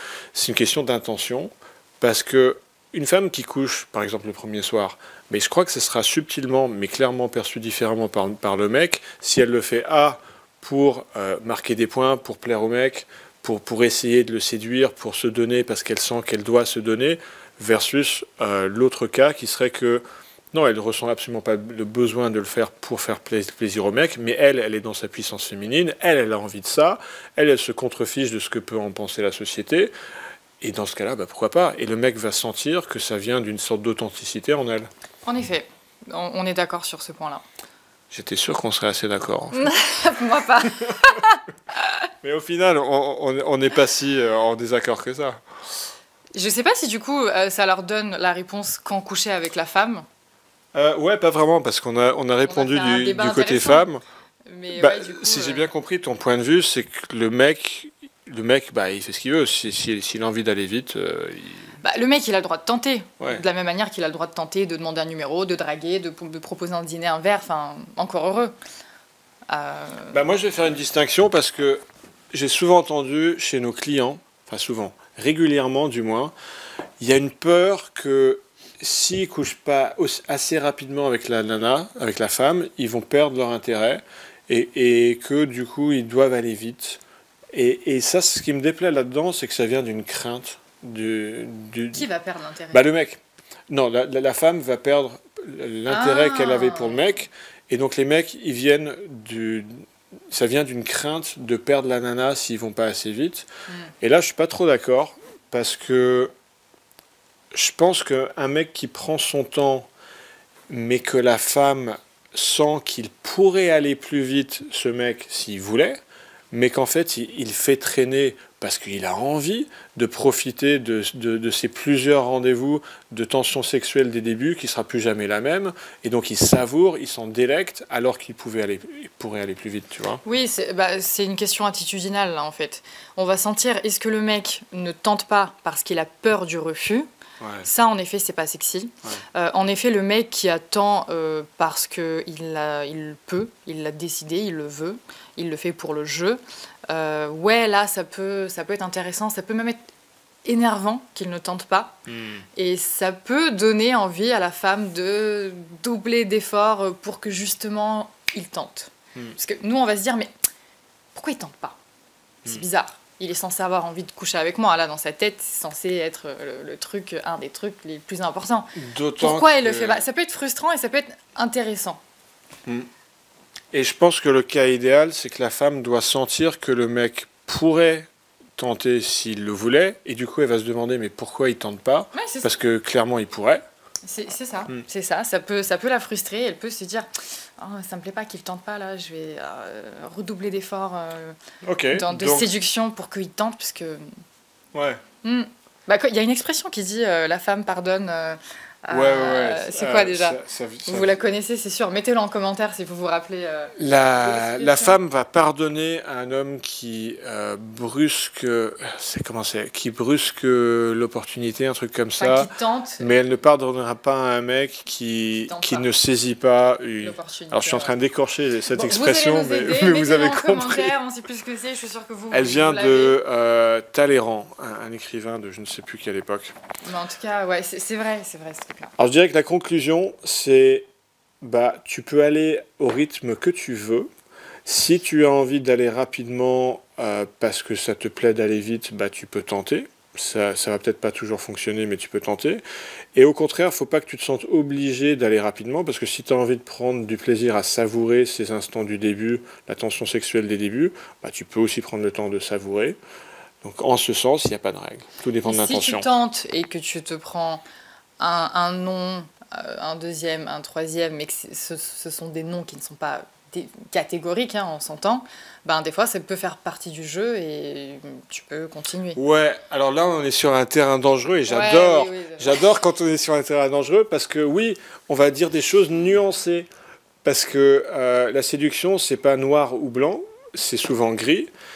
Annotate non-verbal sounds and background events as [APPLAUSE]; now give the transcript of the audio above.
c'est une question d'intention, parce que une femme qui couche, par exemple, le premier soir, mais je crois que ce sera subtilement, mais clairement perçu différemment par, par le mec, si elle le fait A pour euh, marquer des points, pour plaire au mec, pour, pour essayer de le séduire, pour se donner parce qu'elle sent qu'elle doit se donner, versus euh, l'autre cas qui serait que non, elle ne ressent absolument pas le besoin de le faire pour faire plais- plaisir au mec, mais elle, elle est dans sa puissance féminine, elle, elle a envie de ça, elle, elle se contrefiche de ce que peut en penser la société, et dans ce cas-là, bah, pourquoi pas Et le mec va sentir que ça vient d'une sorte d'authenticité en elle. En effet. on, est d'accord sur ce point-là. J'étais sûr qu'on serait assez d'accord. [LAUGHS] Moi pas. [LAUGHS] Mais au final, on n'est pas si euh, en désaccord que ça. Je sais pas si du coup euh, ça leur donne la réponse quand coucher avec la femme. Euh, ouais, pas vraiment, parce qu'on a, on a répondu du, côté femme. Mais bah, si j'ai bien compris, ton point de vue, c'est que le mec, le mec bah, il fait ce qu'il veut. S'il si, a envie d'aller vite, bah, le mec, il a le droit de tenter. De la même manière qu'il a le droit de tenter, de demander un numéro, de draguer, de, de proposer un dîner, un verre. Enfin, encore heureux. Bah, moi, je vais faire une distinction parce que j'ai souvent entendu chez nos clients, enfin souvent, régulièrement du moins, il y a une peur que s'ils ne couchent pas assez rapidement avec la nana, avec la femme, ils vont perdre leur intérêt et, et que du coup ils doivent aller vite. Et, et ça, ce qui me déplaît là-dedans, c'est que ça vient d'une crainte. Du, du, Qui va perdre l'intérêt? Bah, Le mec. Non, la, la, femme va perdre l'intérêt qu'elle avait pour le mec. Et donc les mecs, ils viennent du, ça vient d'une crainte de perdre la nana s'ils vont pas assez vite. Mm. Et là, je suis pas trop d'accord parce que je pense qu'un mec qui prend son temps, mais que la femme sent qu'il pourrait aller plus vite, ce mec, s'il voulait, mais qu'en fait, il, fait traîner parce qu'il a envie de profiter de, de, ces plusieurs rendez-vous de tension sexuelle des débuts qui sera plus jamais la même, et donc il savoure, il s'en délecte, alors qu'il pouvait aller, pourrait aller plus vite, tu vois. Oui, c'est bah, une question attitudinale, là, en fait. On va sentir, est-ce que le mec ne tente pas parce qu'il a peur du refus Ça, en effet, c'est pas sexy. Euh, en effet, le mec qui attend euh, parce qu'il il peut, il l'a décidé, il le veut, il le fait pour le jeu. Euh, ouais, là, ça peut, ça peut être intéressant, ça peut même être énervant qu'il ne tente pas. Hmm. Et ça peut donner envie à la femme de doubler d'efforts pour que justement il tente. Hmm. Parce que nous, on va se dire, mais pourquoi il tente pas? C'est hmm. bizarre. Il est censé avoir envie de coucher avec moi. Là, dans sa tête, c'est censé être le, truc, un des trucs les plus importants. Pourquoi il le fait pas? Ça peut être frustrant et ça peut être intéressant. Et je pense que le cas idéal, c'est que la femme doit sentir que le mec pourrait tenter s'il le voulait, et du coup elle va se demander mais pourquoi il tente pas? Parce que clairement il pourrait. C'est ça, hmm. c'est ça. Ça peut, ça peut la frustrer. Elle peut se dire, oh, ça me plaît pas qu'il tente pas là. Je vais euh, redoubler d'efforts euh, de séduction pour qu'il tente, parce que. Ouais. Hmm. Bah, il y a une expression qui dit euh, la femme pardonne Ouais, ouais, ouais. C'est quoi déjà Vous la connaissez, c'est sûr. Mettez-le en commentaire si vous vous rappelez. Euh, la, la femme va pardonner à un homme qui euh, brusque, c'est comment c'est, qui brusque l'opportunité, un truc comme ça. Qui tente. Mais elle ne pardonnera pas à un mec qui, qui ne saisit pas une. Alors je suis en train d'écorcher cette expression, mais, [LAUGHS] vous avez compris. on sait plus ce que c'est. Je suis sûr que vous. Elle vient de euh, Talleyrand, un, un, écrivain de je ne sais plus quelle époque. Mais en tout cas, ouais, c'est vrai, c'est vrai. Alors je dirais que la conclusion, c'est bah tu peux aller au rythme que tu veux. Si tu as envie d'aller rapidement euh, parce que ça te plaît d'aller vite, bah tu peux tenter. Ça, ça va peut-être pas toujours fonctionner, mais tu peux tenter. Et au contraire, faut pas que tu te sentes obligé d'aller rapidement, parce que si tu as envie de prendre du plaisir à savourer ces instants du début, la tension sexuelle des débuts, bah, tu peux aussi prendre le temps de savourer. Donc en ce sens, il n'y a pas de règle. Tout dépend de l'intention. Si tu tentes et que tu te prends un, nom, euh, un deuxième, un troisième, mais que ce, sont des noms qui ne sont pas catégoriques, hein, on s'entend, ben, des fois ça peut faire partie du jeu et tu peux continuer. Ouais, alors là on est sur un terrain dangereux et j'adore, j'adore quand on est sur un terrain dangereux parce que oui, on va dire des choses nuancées parce que euh, la séduction c'est pas noir ou blanc, c'est souvent gris.